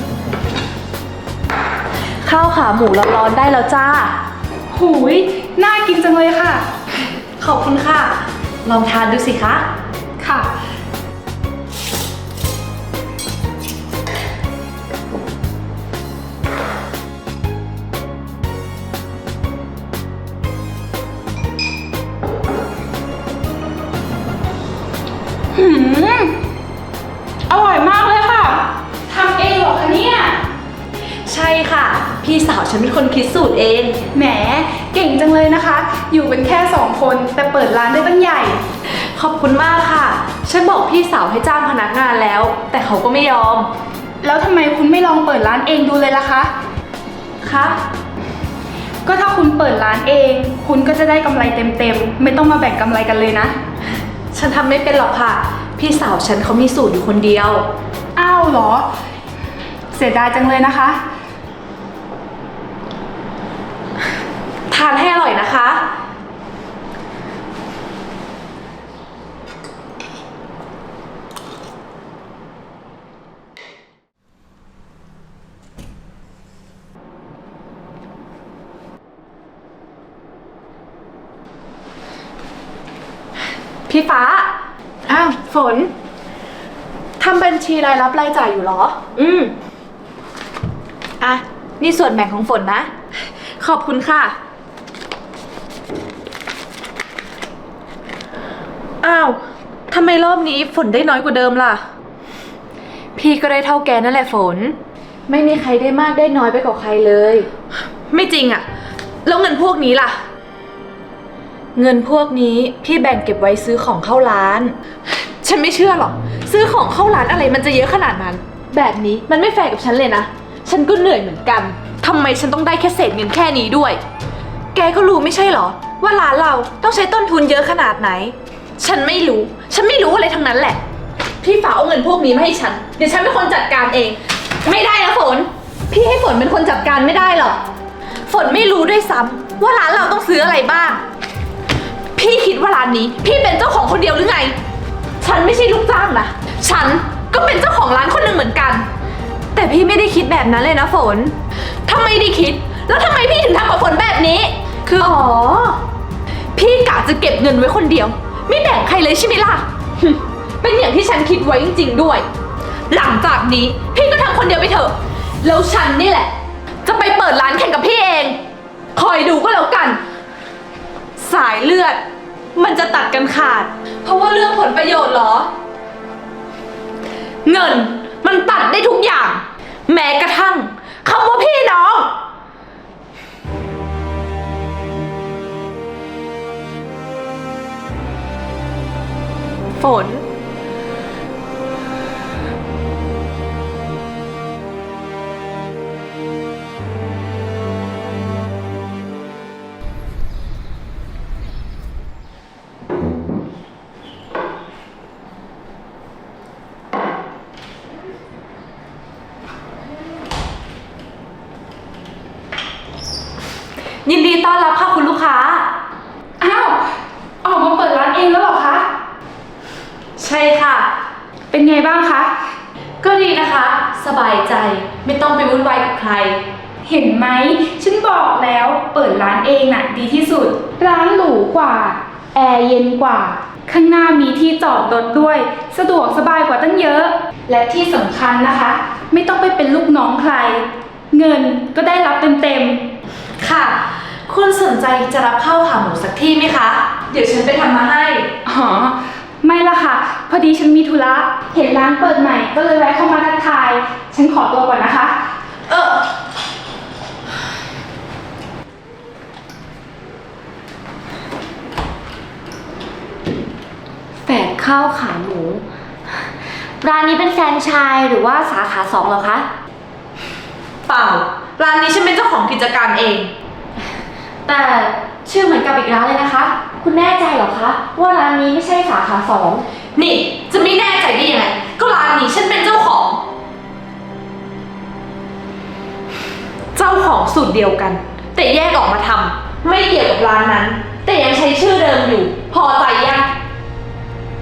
ข้าวขาหมูร้อนๆได้แล้วจ้า หูย น่ากินจังเลยค่ะ ขอบคุณค่ะ ลองทานดูสิคะค่ะ พี่สาวฉันเป็นคนคิดสูตรเอง แหม เก่งจังเลยนะคะ อยู่เป็นแค่สองคนแต่เปิดร้านได้ตั้งใหญ่ ขอบคุณมากค่ะ ฉันบอกพี่สาวให้จ้างพนักงานแล้ว แต่เขาก็ไม่ยอม แล้วทำไมคุณไม่ลองเปิดร้านเองดูเลยล่ะคะคะก็ถ้าคุณเปิดร้านเอง คุณก็จะได้กำไรเต็มๆ ไม่ต้องมาแบ่งกำไรกันเลยนะ ฉันทำไม่เป็นหรอกค่ะ พี่สาวฉันเขามีสูตรอยู่คนเดียว อ้าวเหรอ เสียดายจังเลยนะคะานให้อร่อยนะคะ พี่ฟ้า อ้าวฝน ทำบัญชีรายรับรายจ่ายอยู่เหรอ อืม อะ นี่ส่วนแบ่งของฝนนะ ขอบคุณค่ะ อ้าวทำไมรอบนี้ฝนได้น้อยกว่าเดิมล่ะ พี่ก็ได้เท่าแกนั่นแหละฝน ไม่มีใครได้มากได้น้อยไปกว่าใครเลย ไม่จริงอะแล้วเงินพวกนี้ล่ะ เงินพวกนี้พี่แบ่งเก็บไว้ซื้อของเข้าร้าน ฉันไม่เชื่อหรอก ซื้อของเข้าร้านอะไรมันจะเยอะขนาดนั้น แบบนี้มันไม่แฟร์กับฉันเลยนะ ฉันก็เหนื่อยเหมือนกันทำไมฉันต้องได้แค่เศษเงินแค่นี้ด้วย แกก็รู้ไม่ใช่เหรอ ว่าร้านเราต้องใช้ต้นทุนเยอะขนาดไหน ฉันไม่รู้ ฉันไม่รู้อะไรทั้งนั้นแหละ พี่ฝาเอาเงินพวกนี้มาให้ฉัน เดี๋ยวฉันเป็นคนจัดการเอง ไม่ได้นะฝน พี่ให้ฝนเป็นคนจัดการไม่ได้หรอก ฝนไม่รู้ด้วยซ้ำว่าร้านเราต้องซื้ออะไรบ้าง พี่คิดว่าร้านนี้ พี่เป็นเจ้าของคนเดียวหรือไง ฉันไม่ใช่ลูกจ้างนะ ฉันก็เป็นเจ้าของร้านคนหนึ่งเหมือนกัน แต่พี่ไม่ได้คิดแบบนั้นเลยนะฝน ทำไมได้คิด แล้วทำไมพี่ถึงทำกับฝนแบบนี้ คือ อ๋อ พี่กะจะเก็บเงินไว้คนเดียว ไม่แบ่งใครเลยใช่ไหมล่ะ เป็นอย่างที่ฉันคิดไว้จริงๆด้วย หลังจากนี้พี่ก็ทำคนเดียวไปเถอะ แล้วฉันนี่แหละ จะไปเปิดร้านแข่งกับพี่เอง คอยดูก็แล้วกัน สายเลือด มันจะตัดกันขาด เพราะว่าเรื่องผลประโยชน์เหรอ เงินมันตัดได้ทุกอย่าง แม้กระทั่งคำว่าพี่น้อง ฝน ยินดีต้อนรับค่ะคุณลูกค้า อ้าว ออกมาเปิดร้านเองแล้วเหรอคะ ใช่ค่ะ เป็นไงบ้างคะ ก็ดีนะคะ สบายใจไม่ต้องไปวุ่นวายกับใคร เห็นไหม ฉันบอกแล้วเปิดร้านเองน่ะ ดีที่สุด ร้านหรูกว่า แอร์เย็นกว่า ข้างหน้ามีที่จอดรถด้วย สะดวกสบายกว่าตั้งเยอะ และที่สำคัญนะคะ ไม่ต้องไปเป็นลูกน้องใคร เงินก็ได้รับเต็มค่ะ คุณสนใจจะรับข้าวขาหมูสักที่ไหมคะ เดี๋ยวฉันไปทำมาให้ๆอ๋อ ไม่ละค่ะ พอดีฉันมีธุระ เห็นร้านเปิดใหม่ก็เลยแวะเข้ามาทักทาย ฉันขอตัวก่อนนะคะ เออแฟข้าวขาหมู ร้านนี้เป็นแฟรนไชายหรือว่าสาขาสองเหรอคะ เปล่า ร้านนี้ฉันเป็นเจ้าของกิจการเอง แต่ชื่อเหมือนกับอีกร้านเลยนะคะ คุณแน่ใจเหรอคะว่าร้านนี้ไม่ใช่สาขาสอง นี่ จะไม่แน่ใจได้ยังไง ก็ร้านนี้ฉันเป็นเจ้าของ เจ้าของสูตรเดียวกัน แต่แยกออกมาทำไม่เกี่ยวกับร้านนั้น แต่ยังใช้ชื่อเดิมอยู่ พอใจยัง